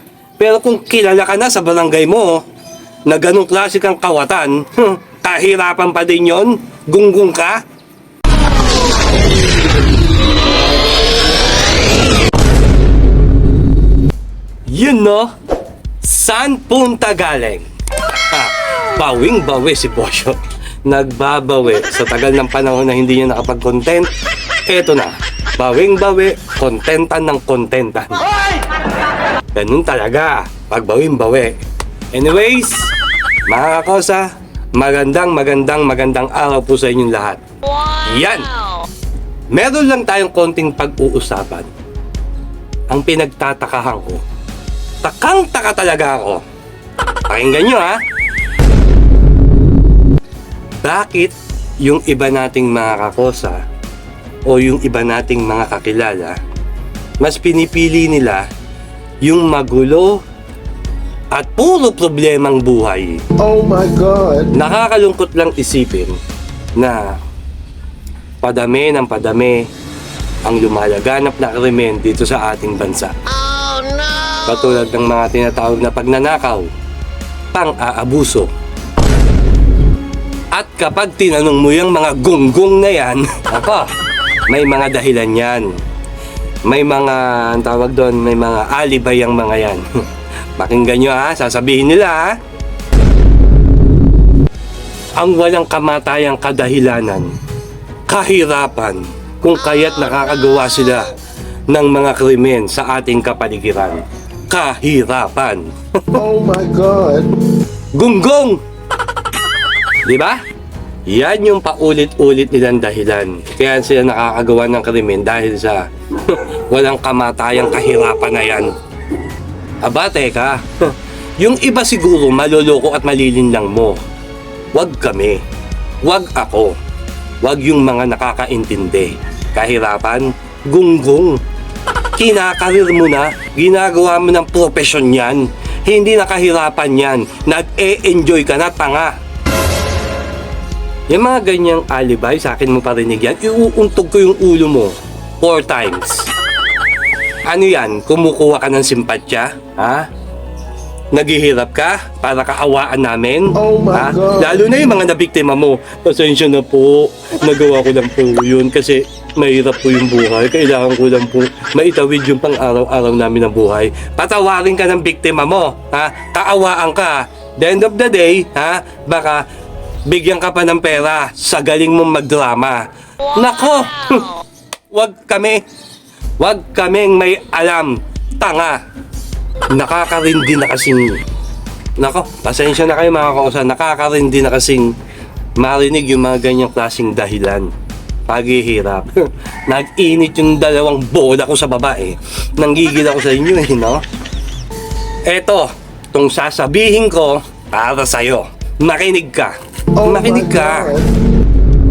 Pero kung kilala ka na sa barangay mo, na ganong klase kang kawatan, hmm, kahirapan pa din yon, gunggong ka. Yun no, saan punta galing? Ha, bawing bawi si Bosyo. Nagbabawi sa tagal ng panahon na hindi niya nakapag-content. Eto na, bawing bawi, kontentan ng kontentan. Ganun talaga, pag bawing bawi. Anyways, mga kakosa, magandang magandang magandang araw po sa inyong lahat. Yan! Meron lang tayong konting pag-uusapan. Ang pinagtatakahan ko. Takang-taka talaga ako. Pakinggan nyo ha. Bakit yung iba nating mga kakosa o yung iba nating mga kakilala mas pinipili nila yung magulo at puro problemang buhay Oh my God. nakakalungkot lang isipin na padami ng padami ang lumalaganap na krimen dito sa ating bansa. Oh no! Katulad ng mga tinatawag na pagnanakaw, pang-aabuso. At kapag tinanong mo yung mga gunggong na yan, ako, may mga dahilan yan. May mga, ang tawag doon, may mga alibay ang mga yan. Pakinggan nyo ha, sasabihin nila ha. Ang walang kamatayang kadahilanan, kahirapan, kung kaya't nakakagawa sila ng mga krimen sa ating kapaligiran. Kahirapan. Oh my God. Gunggong! Di ba? Yan yung paulit-ulit nilang dahilan. Kaya sila nakakagawa ng krimen dahil sa walang kamatayang kahirapan na yan. Aba, teka. Yung iba siguro maloloko at malilinlang mo. Wag kami. Wag ako. Wag yung mga nakakaintindi. Kahirapan, gunggong. Kinakarir mo na, ginagawa mo ng profesyon yan. Hindi nakahirapan yan. Nag-e-enjoy ka na, tanga. Yung mga ganyang alibay, sa akin mo parinig yan, iuuntog ko yung ulo mo. Four times. Ano yan? Kumukuha ka ng simpatya? Ha? Naghihirap ka para kaawaan namin? Oh my ha? God. Lalo na yung mga nabiktima mo. Pasensya na po. Nagawa ko lang po yun kasi mahirap po yung buhay. Kailangan ko lang po maitawid yung pang-araw-araw namin ng buhay. Patawarin ka ng biktima mo. Ha? Kaawaan ka. The end of the day, ha? Baka bigyan ka pa ng pera sa galing mong magdrama. Nako! Wag kami. Wag kaming may alam. Tanga. Nakakarindi na kasing... Nako, pasensya na kayo mga kausa. Nakakarindi na kasing marinig yung mga ganyang klaseng dahilan. Paghihirap. Nag-init yung dalawang bola ko sa babae. Nanggigil ako sa inyo eh, no? Eto, tong sasabihin ko para sa'yo. Makinig ka. Oh Makinig ka.